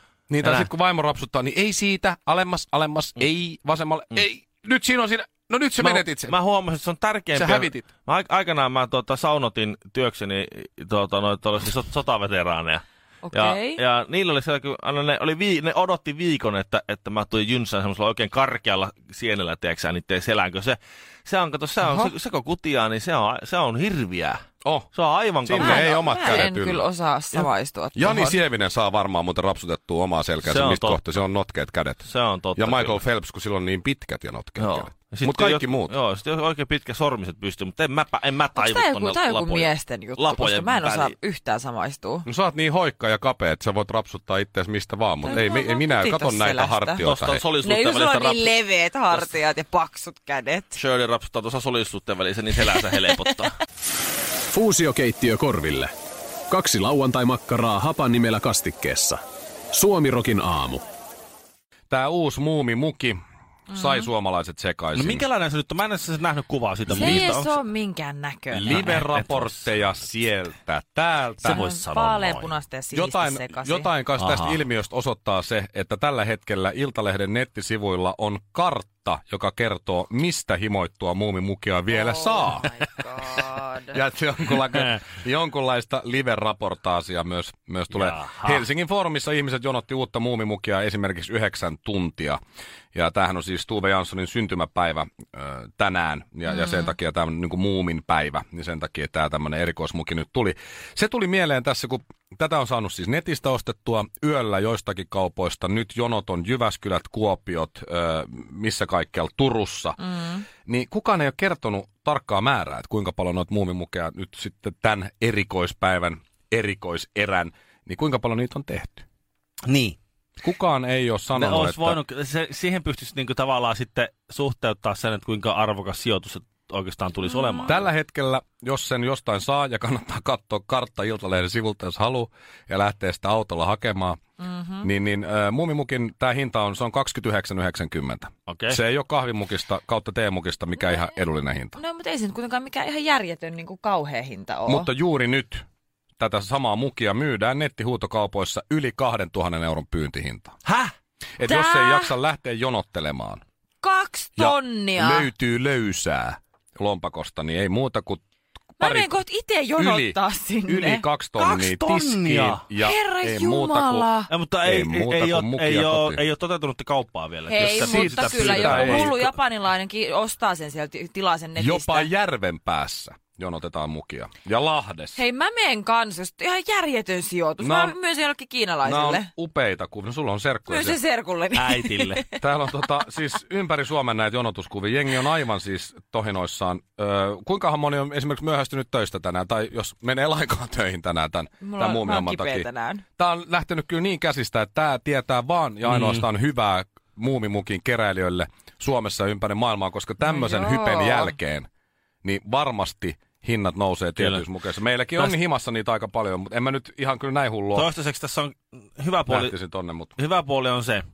Niin, tai Älä. sitten kun vaimo rapsuttaa, niin ei siitä, alemmas, alemmas, ei, vasemmalle, ei. Nyt siinä on siinä, no nyt se menetit sen. Mä huomasin, että se on tärkeämpi. Sä hävitit. Mä, aik- aikanaan mä tuota, saunotin työkseni tuota, noita tuollaisia so, sotaveteraaneja. Okei. Ja, ja niillä oli siellä, kun aina ne, oli vii, ne odotti viikon, että, että mä tulin jynsään semmoisella oikein karkealla sienellä, tiedätkö niiden selänkö. Se, se on, kato, se on, se, se kun kutiaa, niin se on, se on hirviää. Oh. Se on aivan Sinne kamala. ei en- omat mä kädet en yllä. niin kyllä osaa samaistua Jani tohon. Sievinen saa varmaan muuten rapsutettua omaa selkäänsä, Se on mistä totta. kohta se on notkeet kädet. Se on totta. ja Michael kyllä. Phelps, kun sillä on niin pitkät ja notkeet Joo. kädet. Ja sit Mutta kaikki jos- muut. Joo, sitten jos oikein pitkä sormiset pystyy, mutta en mä, en mä Onks taivu tää joku, tonne tää on joku lapojen- miesten juttu, lapojen koska mä en osaa väliin. yhtään samaistua. No sä oot niin hoikka ja kapea, että sä voit rapsuttaa itseäsi mistä vaan, mutta Tää ei, voi mi- vaan minä putita katon näitä no, selästä. hartioita. Tuosta hei. on Ne solisuuteen just sulla välistä on niin rapsu- leveät hartiat ja paksut kädet. Shirley rapsuttaa tuossa solisuuteen välissä, niin selänsä helpottaa. Fuusiokeittiö korville. Kaksi lauantai-makkaraa hapan nimellä kastikkeessa. Suomirokin aamu. Tää uusi muumi muki Mm-hmm. sai suomalaiset No sekaisin. minkälainen se nyt on? Mä en edes nähnyt kuvaa siitä. Se mutta- ei se ole minkään näköinen. Live-raportteja sieltä, täältä. Se voi sanoa Vaaleanpunaista ja siisti jotain, sekaisin. jotain kanssa tästä Aha. ilmiöstä osoittaa se, että tällä hetkellä Iltalehden nettisivuilla on kartta, joka kertoo, mistä himoittua muumimukia vielä Oh saa. my god. Ja että jonkunla- jonkunlaista live-raportaasia myös, myös tulee. Jaha. Helsingin foorumissa ihmiset jonotti uutta muumimukia esimerkiksi yhdeksän tuntia. Ja tämähän on siis Tuve Janssonin syntymäpäivä ö, tänään. Ja, mm. ja sen takia tämä on niin kuin muumin päivä. Niin sen takia tämä tämmöinen erikoismuki nyt tuli. Se tuli mieleen tässä, kun tätä on saanut siis netistä ostettua yöllä joistakin kaupoista. Nyt jonot on Jyväskylät, Kuopiot, ö, missä kaikkialla Turussa. Mm. Niin kukaan ei ole kertonut tarkkaa määrää, että kuinka paljon noita muumimukeja nyt sitten tämän erikoispäivän, erikoiserän, niin kuinka paljon niitä on tehty? Niin. Kukaan ei ole Ne sanonut, olisi että... voinut, se, siihen pystyisi niinku tavallaan sitten suhteuttaa sen, että kuinka arvokas sijoitus se oikeastaan tulisi olemaan. Tällä hetkellä, jos sen jostain saa ja kannattaa katsoa kartta Iltalehden sivulta, jos haluaa, ja lähtee sitä autolla hakemaan, mm-hmm. niin, niin äh, muumimukin tämä hinta on, se on 29,90. Okei. Se ei ole kahvimukista kautta teemukista, mikä ihan edullinen hinta. No mutta ei se nyt kuitenkaan mikään ihan järjetön niin kuin kauhea hinta ole. Mutta juuri nyt tätä samaa mukia myydään nettihuutokaupoissa yli 2000 euron pyyntihinta. Häh? Et Tää- jos ei jaksa lähteä jonottelemaan Kaksi ja tonnia. löytyy löysää lompakosta, niin ei muuta kuin Mä pari menen kohta itse jonottaa sinne. yli kaksi tonnia, Kaksi tiskiin. tonnia? Ja Herra ei Jumala. Muuta Ei, mutta Ei ei, ei, muuta ei, kuin ole, mukia ei, ole, kotiin. ei ole toteutunutta kauppaa vielä. Hei, Jos Jos sä se- mutta siitä kyllä pyytää, joku ei. hullu japanilainenkin ostaa sen sieltä, tilaa sen kun netistä. jopa järven päässä jonotetaan mukia. Ja Lahdessa. Hei, mä meen kanssa, jos ihan järjetön sijoitus. No. No, mä myyn sen jollekin Nämä on kiinalaisille. upeita kuvia. No, Sulla on serkkuja. Myyn siellä. sen serkulle. Äitille. Täällä on tota, siis ympäri Suomen näitä jonotuskuvia. Jengi on aivan siis tohinoissaan. Öö, kuinkahan moni on esimerkiksi myöhästynyt töistä tänään, tai jos menee lainkaan töihin tänään tämän, Mulla tämän on, mä oon muumionman kipeä takia? tänään. Tämä on lähtenyt kyllä niin käsistä, että tämä tietää vaan ja ainoastaan mm. hyvää muumimukin keräilijöille Suomessa ja ympäri maailmaa, koska tämmöisen no joo. hypen jälkeen niin varmasti hinnat nousee Kyllä. tietyissä mukeissa. Meilläkin on Tästä- himassa niitä aika paljon, mutta en mä nyt ihan kyllä näin hullua Toistaiseksi tässä on hyvä puoli, lähtisin tonne, mutta hyvä puoli on se,